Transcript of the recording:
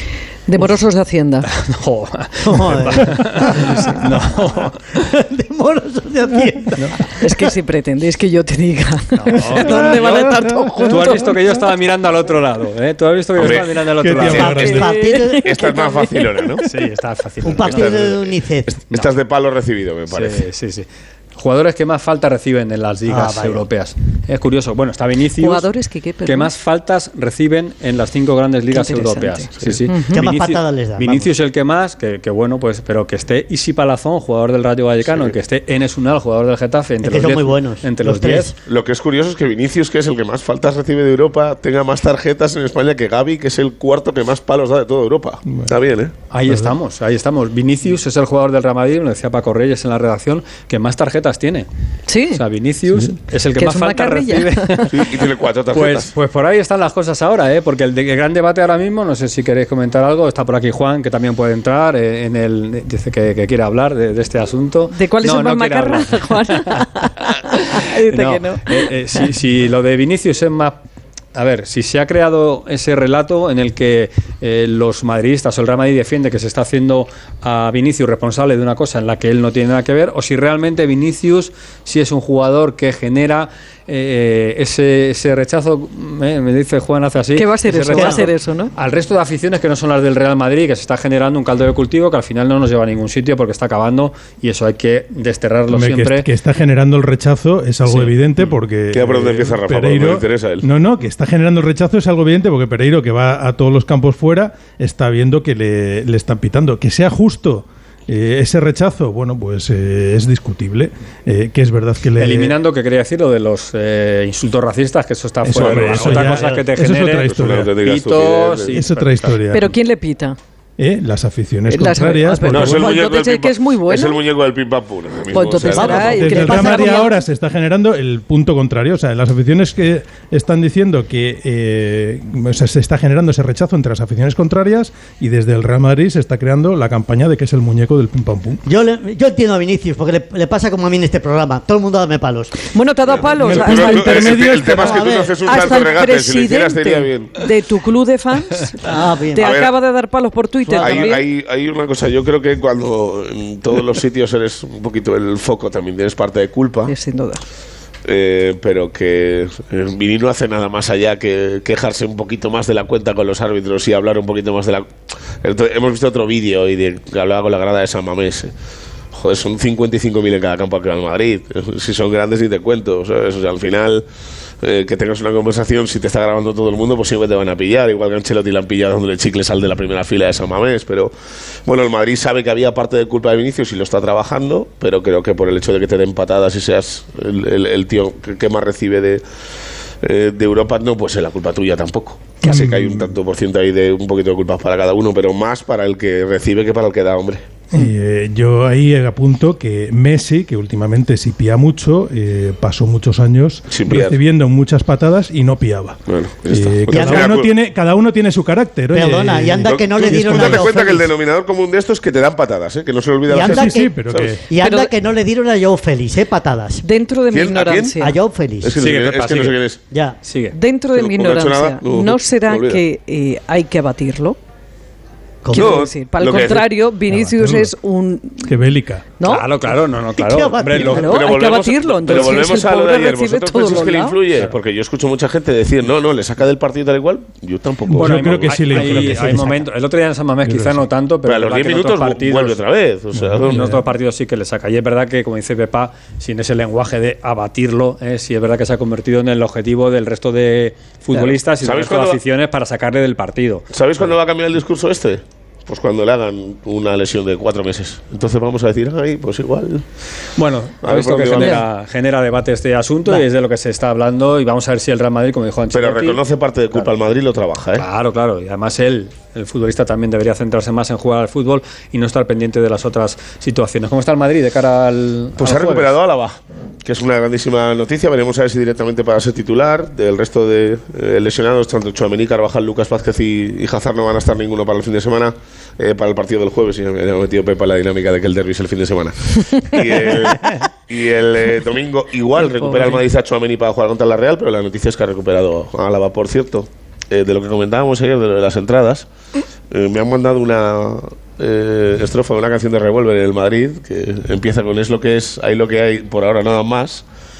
De morosos de Hacienda. No, Joder. no. de moros de Hacienda. Es que si pretendéis que yo te diga No. dónde van a Yo- estar todos Tú has juntos. visto que yo estaba mirando al otro lado, ¿eh? Tú has visto que Hombre, yo estaba mirando al qué otro lado. tiempo Sí, grande. está- Papel- Este Esta es más fácil ahora, ¿no? Sí, está fácil. un Está- papel de UNICEF. este Esta es de palo recibido, me parece. Sí, sí, sí. Jugadores que más faltas reciben en las Ah, ligas vaya. europeas. Es curioso. Bueno, está Vinicius. Jugadores que qué, perdón. más faltas reciben en las cinco grandes ligas interesante. europeas. Sí, sí. Que más patadas les dan, Vinicius el que más, que, que bueno, pues, pero que esté Isi Palazón, jugador del Rayo Vallecano, y que esté Enes Unal, jugador del Getafe, entre que los son 10. muy buenos, Entre los los 10. Lo que es curioso es que Vinicius, que es el que más faltas recibe de Europa, tenga más tarjetas en España que Gaby, que es el cuarto que más palos da de toda Europa. Está bien, ¿eh? Ahí estamos, ahí estamos. Vinicius es el jugador del Real Madrid, lo decía Paco Reyes en la redacción, que más tarjetas tarjetas tiene. Sí. O sea, Vinicius es el que Que más es una falta carrilla. recibe. Sí, y tiene cuatro tarjetas. Pues, pues por ahí están las cosas ahora, ¿eh? porque el, de- el gran debate ahora mismo, no sé si queréis comentar algo, está por aquí Juan, que también puede entrar, eh, en el, dice que, que quiere hablar de, de este asunto. ¿De cuál es No, el no más quiere macarra, hablar. Juan? Dice No, que no. eh, eh, si, si lo de Vinicius es más... A ver, si se ha creado ese relato en el que eh, los madridistas o el Real Madrid defiende que se está haciendo a Vinicius responsable de una cosa en la que él no tiene nada que ver, o si realmente Vinicius sí es un jugador que genera eh, ese, ese rechazo, eh, me dice Juan hace así. ¿Qué va a ser ese eso? Va a ser eso, ¿no? al resto de aficiones que no son las del Real Madrid, que se está generando un caldo de cultivo que al final no nos lleva a ningún sitio porque está acabando y eso hay que desterrarlo Hombre, que siempre. est- que, está generando el rechazo es algo Sí. evidente porque. eh, Que a ver dónde empieza Rafa, porque me interesa él. No, no, que está generando el rechazo es algo evidente porque Pereiro, que va a todos los campos fuera, está viendo que le, le están pitando. Que sea justo. eh, ese rechazo, bueno, pues eh, es discutible. eh, que es verdad que le. Eliminando, que quería decir, lo de los eh, insultos racistas, que eso está Eso, fuera. de hombre, lugar. eso otra ya- cosa es que te eso es genere otra historia. Pues una auténtica pitos estupidez. y- Es otra historia. ¿Pero quién le pita? Eh, Las aficiones Eh, las- contrarias. ah, pero porque, No, es el Juan muñeco Tote del dice Pim que es Pam- muy bueno. Es el muñeco del Pim Pam Pum. ahora mismo, Pues o sea, entonces no, será no, el Ah, Desde que le el pasa Real a Madrid Rubiales. ahora se está generando el punto contrario. O sea, las aficiones que están diciendo que eh, o sea, se está generando ese rechazo entre las aficiones contrarias y desde el Real Madrid se está creando la campaña de que es el muñeco del pim pam pum. Yo, le- yo entiendo a Vinicius, porque le, le pasa como a mí en este programa. Todo el mundo dame palos. Bueno, te ha dado palos. Pero Hasta tú- el, el intermedio el tema es que tú A no ver, haces un hasta salto el regate. Si lo hicieras, te iría presidente bien. de tu club de fans Ah, bien. te A ver. acaba de dar palos por Twitter Hay, también. hay- hay una cosa, yo creo que cuando en todos los sitios eres un poquito el foco, también tienes parte de culpa, Eh, Sin duda. eh, pero que eh, Vini no hace nada más allá que quejarse un poquito más de la cuenta con los árbitros y hablar un poquito más de la... Entonces, hemos visto otro vídeo hoy de, que hablaba con la grada de San Mamés. eh. Joder, son 55.000 en cada campo que va al Madrid. Si son grandes ni te cuento. ¿sabes? O sea, al final, eh, que tengas una conversación, si te está grabando todo el mundo, pues siempre te van a pillar. Igual que a Ancelotti le han pillado dándole chicles al de la primera fila de San Mamés. Pero bueno, el Madrid sabe que había parte de culpa de Vinicius y lo está trabajando. Pero creo que por el hecho de que te den patadas y seas el, el- el tío que- que más recibe de, eh, de Europa no puede ser la culpa tuya tampoco. Ya sé que hay un tanto por ciento ahí de un poquito de culpas para cada uno, pero más para el que recibe que para el que da, hombre. Mm. Y eh, yo ahí apunto que Messi, que últimamente sí pía mucho, eh, pasó muchos años Sin piar. recibiendo muchas patadas y no piaba. Bueno, ya está. Eh, Pues cada, ya está. uno tiene, cada uno tiene su carácter. oye. Perdona, y anda que no le tú dieron Tú date a Joao cuenta que el Félix. denominador común de esto es que te dan patadas, ¿eh? que no se le olvida Y la anda Sí, gente. sí, que- pero ¿Sabes? que... Y anda Pero- que no le dieron a Joe Félix, ¿eh? Patadas. Dentro de mi ¿Quién? ¿A quién? ignorancia. A Joe Es Félix. que, no, Sigue, Pepa, sé- es que no sé sigue. quién es. Ya. Sigue. Dentro de Pero mi como no ha hecho ignorancia, nada, no- ¿no no será olvida. que eh, hay que abatirlo? ¿Cómo? Quiero No, decir, para el lo que- contrario, Vinicius Abatirlo. es un... que bélica. ¿No? Claro, claro, no, no, claro. Qué Hombre, lo- Claro. hay que abatirlo, pero entonces, volvemos el a lo de pobre ayer. recibe ¿Vosotros todo pensáis que le doblado. influye? ¿eh? Porque yo escucho mucha gente decir, no, no, le saca del partido tal y cual. Yo tampoco. Bueno, O sea, yo creo que sí le hay, influye. hay momentos. El otro día en San Mamés Yo creo quizá que no sí. tanto, Pero pero, a los es verdad 10 que en minutos otros vu- vuelve otra vez. O sea, En no- otros partidos sí que le saca. Y es verdad que, como dice Pepa, sin ese lenguaje de abatirlo, eh, sí es verdad que se ha convertido en el objetivo del resto de futbolistas y del ¿Sabéis resto de cuándo va- aficiones para sacarle del partido. ¿Sabéis cuándo va a cambiar el discurso este? Pues cuando le hagan una lesión de cuatro meses. Entonces vamos a decir, ay, pues igual. Bueno, ha A ver visto por que dónde vamos. genera, genera debate este asunto y es de lo que se está hablando y vamos a ver si el Real Madrid, como dijo Ancelotti... Pero reconoce parte de culpa al Madrid, lo trabaja, ¿eh? Claro, claro. Y además él, el futbolista, también debería centrarse más en jugar al fútbol y no estar pendiente de las otras situaciones. ¿Cómo está el Madrid de cara al Pues al jueves? ha recuperado Álava, que es una grandísima noticia. Veremos a ver si directamente para ser titular. Del resto de eh, lesionados, tanto Chuamení, Carvajal, Lucas Vázquez y, y Hazard no van a estar ninguno para el fin de semana, eh, para el partido del jueves. Y me ha metido Pepa la dinámica de que el derbi es el fin de semana. Y el, y el, eh, domingo igual recupera el Madrid a Chuamení para jugar contra la Real, pero la noticia es que ha recuperado a Álava, por cierto. eh, de lo que comentábamos ayer, de, lo de las entradas, eh, me han mandado una eh, estrofa de una canción de Revolver en el Madrid, que empieza con es lo que es, hay lo que hay, por ahora nada más.